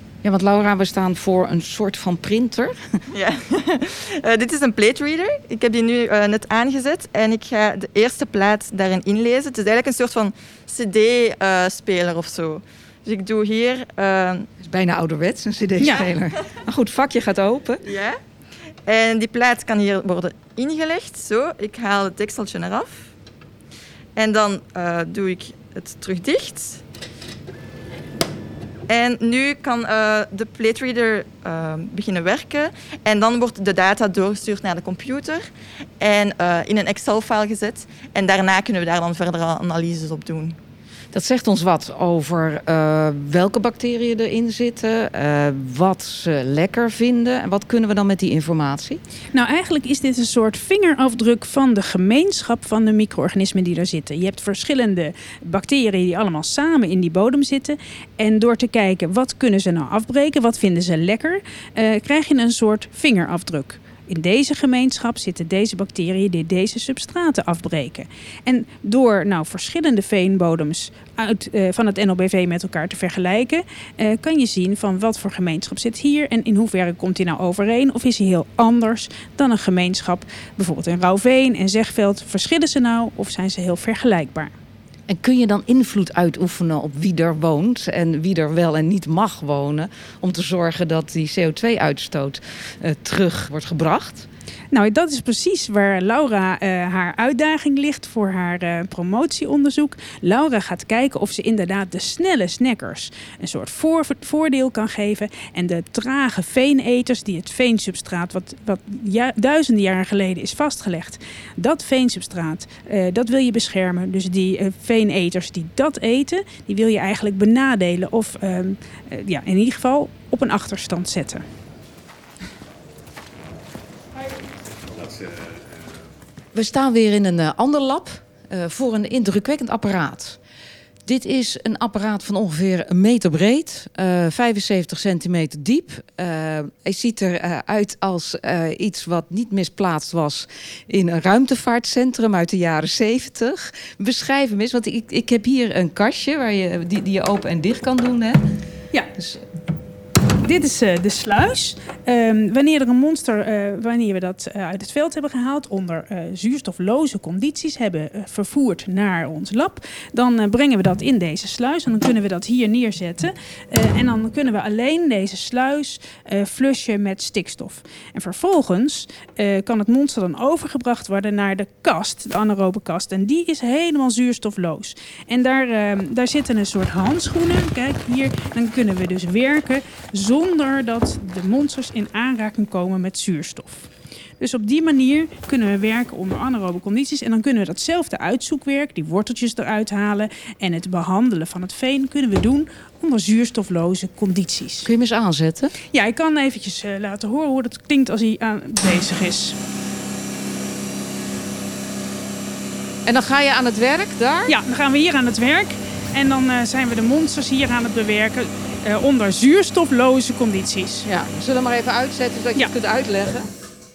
Ja, want Laura, we staan voor een soort van printer. Ja. Eh, dit is een plate reader. Ik heb die nu eh, net aangezet en ik ga de eerste plaat daarin inlezen. Het is eigenlijk een soort van cd-speler of zo. Dus ik doe hier... eh, Het is bijna ouderwets, een cd-speler. Maar goed, vakje gaat open. ja. En die plaat kan hier worden ingelegd. Zo, ik haal het dekseltje eraf. En dan eh, doe ik het terug dicht. En nu kan eh, de plate reader eh, beginnen werken. En dan wordt de data doorgestuurd naar de computer en eh, in een Excel-file gezet. En daarna kunnen we daar dan verdere analyses op doen. Dat zegt ons wat over eh, welke bacteriën erin zitten, eh, wat ze lekker vinden. En wat kunnen we dan met die informatie? Nou, eigenlijk is dit een soort vingerafdruk van de gemeenschap van de micro-organismen die daar zitten. Je hebt verschillende bacteriën die allemaal samen in die bodem zitten. En door te kijken wat kunnen ze nou afbreken, wat vinden ze lekker, eh, krijg je een soort vingerafdruk. In deze gemeenschap zitten deze bacteriën die deze substraten afbreken. En door nou verschillende veenbodems uit, eh, van het NLBV met elkaar te vergelijken, eh, kan je zien van wat voor gemeenschap zit hier en in hoeverre komt die nou overeen of is hij heel anders dan een gemeenschap, bijvoorbeeld in Rauwveen en Zegveld. Verschillen ze nou of zijn ze heel vergelijkbaar? En kun je dan invloed uitoefenen op wie er woont en wie er wel en niet mag wonen, om te zorgen dat die CO2-uitstoot eh, terug wordt gebracht? Nou, dat is precies waar Laura eh, haar uitdaging ligt voor haar eh, promotieonderzoek. Laura gaat kijken of ze inderdaad de snelle snackers een soort voor, voordeel kan geven. En de trage veeneters, die het veensubstraat, wat, wat ja- duizenden jaren geleden is vastgelegd, dat veensubstraat, eh, dat wil je beschermen. Dus die veeneters die dat eten, die wil je eigenlijk benadelen of ehm, eh, ja, in ieder geval op een achterstand zetten. We staan weer in een eh, ander lab eh, voor een indrukwekkend apparaat. Dit is een apparaat van ongeveer een meter breed, eh, 75 centimeter diep. Eh, hij ziet eruit als eh, iets wat niet misplaatst was in een ruimtevaartcentrum uit de jaren 70. Beschrijf hem eens, want ik, ik heb hier een kastje waar je, die, die je open en dicht kan doen. Hè? Ja, Dus Dit is eh, de sluis. Ehm, wanneer er een monster, uh, wanneer we dat uh, uit het veld hebben gehaald, onder zuurstofloze condities hebben vervoerd naar ons lab, dan brengen we dat in deze sluis en dan kunnen we dat hier neerzetten. en dan kunnen we alleen deze sluis flushen met stikstof. En vervolgens kan het monster dan overgebracht worden naar de kast, de anaerobe kast. En die is helemaal zuurstofloos. En daar, ehm, daar zitten een soort handschoenen. Kijk hier, dan kunnen we dus werken zonder dat de monsters in aanraking komen met zuurstof. Dus op die manier kunnen we werken onder anaerobe condities. En dan kunnen we datzelfde uitzoekwerk, die worteltjes eruit halen en het behandelen van het veen, kunnen we doen onder zuurstofloze condities. Kun je hem eens aanzetten? Ja, ik kan eventjes uh, laten horen hoe dat klinkt als hij aan bezig is. En dan ga je aan het werk daar? Ja, dan gaan we hier aan het werk. En dan uh, zijn we de monsters hier aan het bewerken uh, onder zuurstofloze condities. Ja, we zullen maar even uitzetten zodat je het kunt uitleggen.